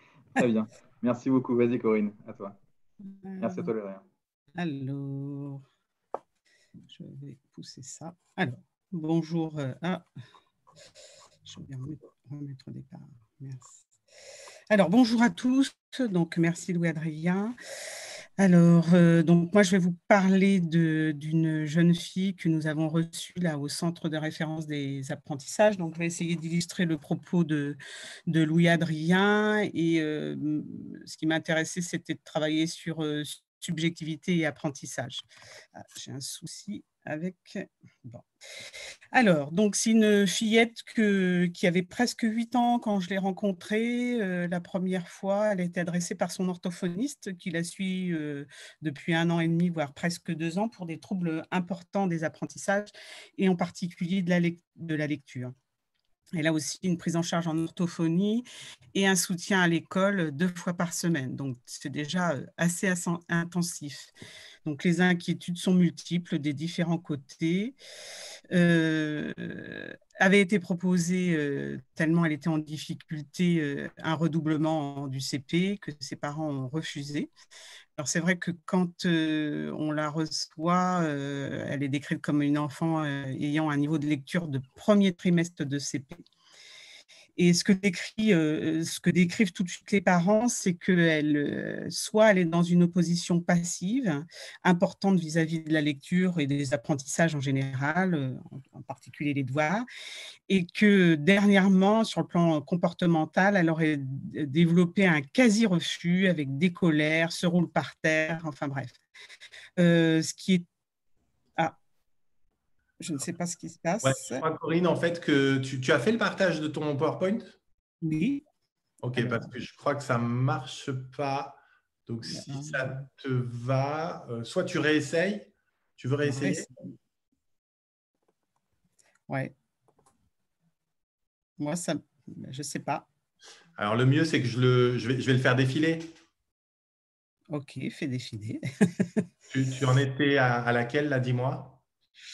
Très bien. Merci beaucoup. Vas-y Corinne, à toi. Merci à toi Léa. Alors, je vais pousser ça. Alors, bonjour. Euh, ah, je vais remettre au départ. Merci. Alors, bonjour à tous. Donc, merci Louis-Adrien. Alors, euh, donc moi, je vais vous parler d'une jeune fille que nous avons reçue là au Centre de référence des apprentissages. Donc, je vais essayer d'illustrer le propos de, Louis Adrien. Et euh, ce qui m'intéressait, c'était de travailler sur euh, subjectivité et apprentissage. Ah, j'ai un souci Alors, donc c'est une fillette qui avait presque 8 ans quand je l'ai rencontrée euh, la première fois. Elle a été adressée par son orthophoniste qui la suit euh, depuis un an et demi, voire presque deux ans, pour des troubles importants des apprentissages et en particulier de la lecture. Elle a aussi une prise en charge en orthophonie et un soutien à l'école deux fois par semaine. Donc, c'est déjà euh, assez intensif. Donc, les inquiétudes sont multiples des différents côtés. Euh, avait été proposé, euh, tellement elle était en difficulté, euh, un redoublement du CP que ses parents ont refusé. Alors c'est vrai que quand on la reçoit, elle est décrite comme une enfant ayant un niveau de lecture de premier trimestre de CP. Et ce que, décrit, euh, ce que décrivent tout de suite les parents, c'est qu'elle, euh, soit elle est dans une opposition passive, importante vis-à-vis de la lecture et des apprentissages en général, euh, en, particulier les devoirs, et que dernièrement, sur le plan comportemental, elle aurait développé un quasi-refus avec des colères, se roule par terre, enfin bref. ce qui est je ne sais pas ce qui se passe. je crois, Corinne, en fait, que tu, as fait le partage de ton PowerPoint? Oui. Ok, parce que je crois que ça ne marche pas. Donc, si ça te va, euh, soit tu réessayes. Tu veux réessayer? Ouais. Moi, ça, je ne sais pas. Alors, le mieux, c'est que je, le, je, vais, je vais le faire défiler. Ok, fais défiler. tu, tu, en étais à, à laquelle, là, dis-moi?